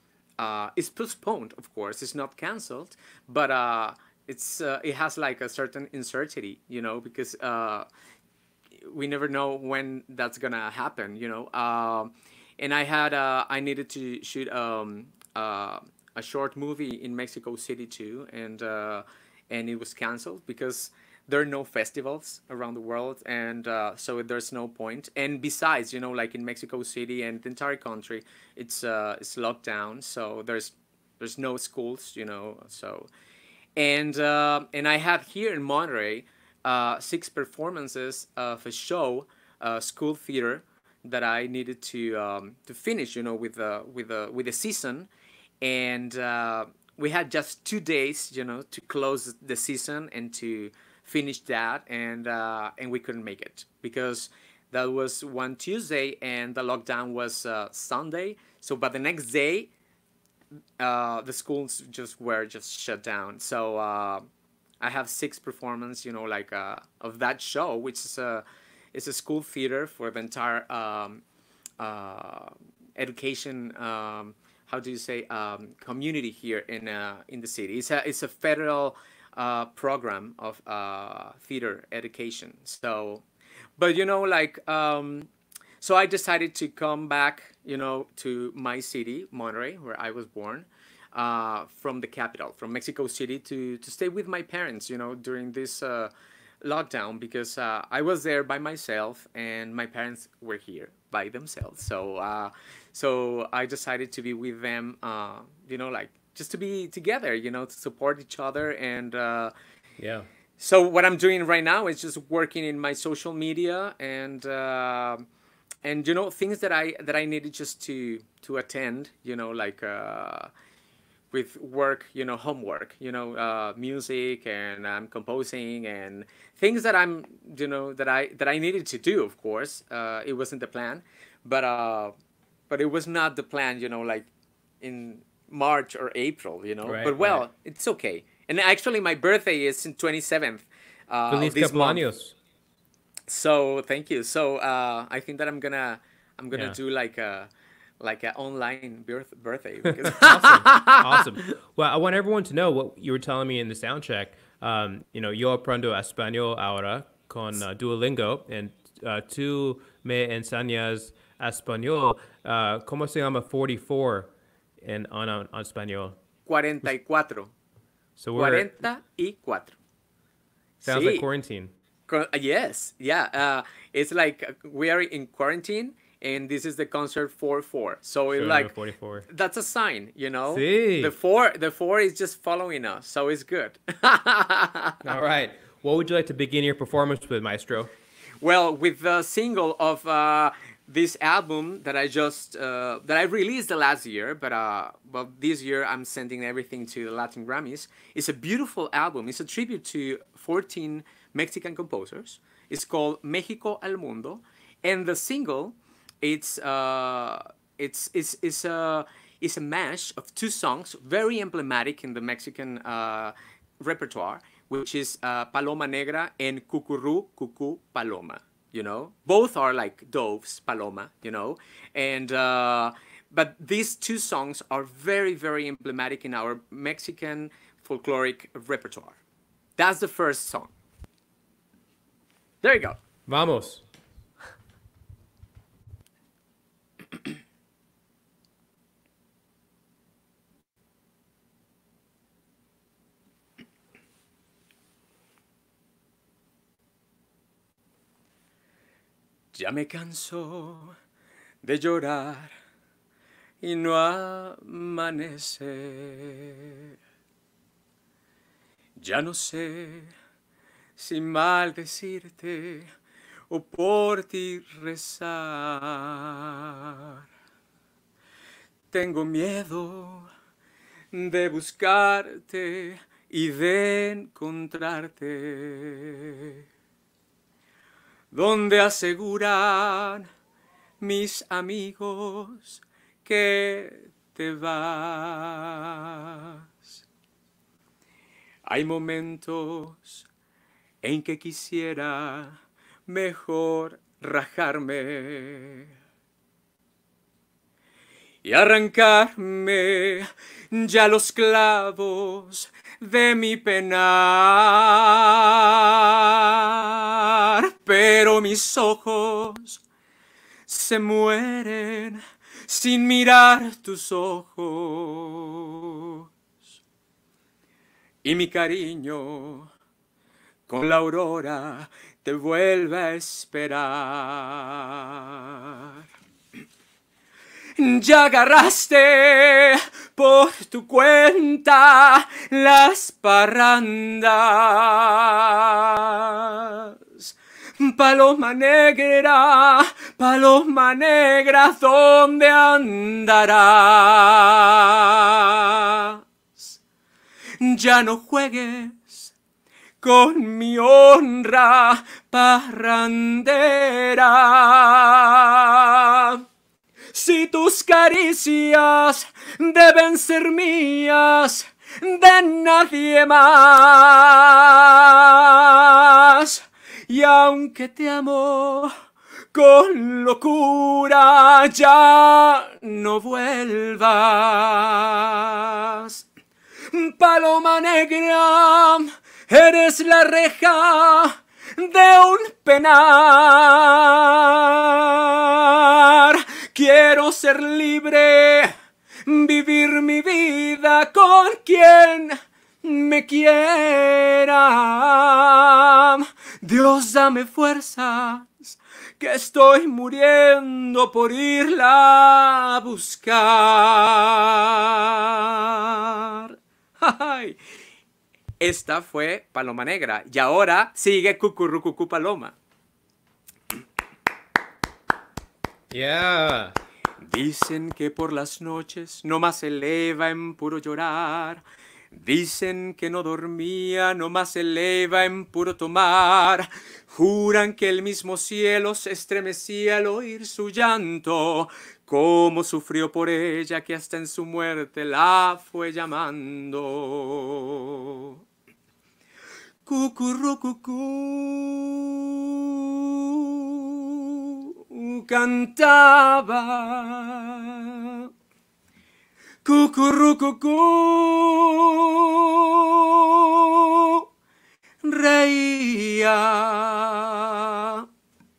it's postponed. Of course, it's not canceled, but it's it has like a certain uncertainty, you know, because we never know when that's gonna happen you know um, and i had uh, i needed to shoot um, uh, a short movie in mexico city too and uh, and it was canceled because there are no festivals around the world and uh, so there's no point. and besides you know like in mexico city and the entire country it's uh, it's locked down so there's there's no schools you know so and uh, and i have here in Monterrey uh, six performances of a show, uh, school theater, that I needed to um, to finish, you know, with the with the with the season, and uh, we had just two days, you know, to close the season and to finish that, and uh, and we couldn't make it because that was one Tuesday and the lockdown was uh, Sunday. So, but the next day, uh, the schools just were just shut down. So uh, I have six performance, you know, like uh, of that show, which is a it's a school theater for the entire um, uh, education. Um, how do you say um, community here in uh, in the city? It's a it's a federal uh, program of uh, theater education. So, but you know, like um, so, I decided to come back, you know, to my city, Monterrey, where I was born uh, from the capital, from Mexico City, to to stay with my parents. You know, during this uh, lockdown because uh, I was there by myself and my parents were here by themselves. So uh, so I decided to be with them. Uh, you know, like just to be together. You know, to support each other and uh, yeah. So what I'm doing right now is just working in my social media and and you know things that I that I needed just to to attend. You know, like uh, with work, you know, homework, you know, uh, music and I'm composing and things that I'm, you know, that I that I needed to do. Of course, uh, it wasn't the plan, but uh, but it was not the plan, you know, like in March or April, you know. Right, but well, right. it's okay. And actually, my birthday is in 27th. Uh, Feliz this month. So thank you. So uh, I think that I'm gonna I'm gonna Yeah. do like a like an online birth birthday. Because awesome. Well, I want everyone to know what you were telling me in the sound check. Um, you know, yo aprendo español ahora con uh, Duolingo, and uh, tú me enseñas español. Uh, ¿Cómo se llama 44 in, on, on, on español? 44. So we're, 44. sounds Sí. like quarantine. Uh, yes, yeah. Uh, it's like uh, we are in quarantine, and this is the concert four four. So it's So like 44. that's a sign, you know. Sí. The four, the four is just following us, so it's good. All right. What would you like to begin your performance with, Maestro? well, with the single of uh, this album that I just uh, that I released the last year, but uh, well, this year I'm sending everything to the Latin Grammys. It's a beautiful album. It's a tribute to 14 Mexican composers. It's called Mexico al Mundo, and the single, it's uh, it's it's it's a it's a mash of two songs very emblematic in the Mexican uh, repertoire, which is uh, Paloma Negra and Cucurú Cucú Paloma. You know, both are like doves, Paloma. You know, and uh, but these two songs are very very emblematic in our Mexican folkloric repertoire. That's the first song. There you go. Vamos. Ya me canso de llorar y no amanece. Ya no sé si maldecirte o por ti rezar. Tengo miedo de buscarte y de encontrarte donde aseguran mis amigos que te vas. Hay momentos en que quisiera mejor rajarme y arrancarme ya los clavos de mi penar. Pero mis ojos se mueren sin mirar tus ojos. Y mi cariño con la aurora te vuelve a esperar. Ya agarraste por tu cuenta las parrandas. Paloma negra, paloma negra, ¿dónde andarás? Ya no juegues con mi honra parrandera. Si tus caricias deben ser mías, de nadie más. Y aunque te amo con locura, ya no vuelvas. Paloma negra, eres la reja de un penar. Quiero ser libre, vivir mi vida con quien me quiera. Dios, dame fuerzas, que estoy muriendo por irla a buscar. Ay. Esta fue Paloma Negra y ahora sigue Cucurrucucú Paloma. Yeah. Dicen que por las noches no más se eleva en puro llorar Dicen que no dormía, nomás se eleva en puro tomar. Juran que el mismo cielo se estremecía al oír su llanto. Cómo sufrió por ella que hasta en su muerte la fue llamando. Cucurrucucú cantaba. Cucurrucucú reía.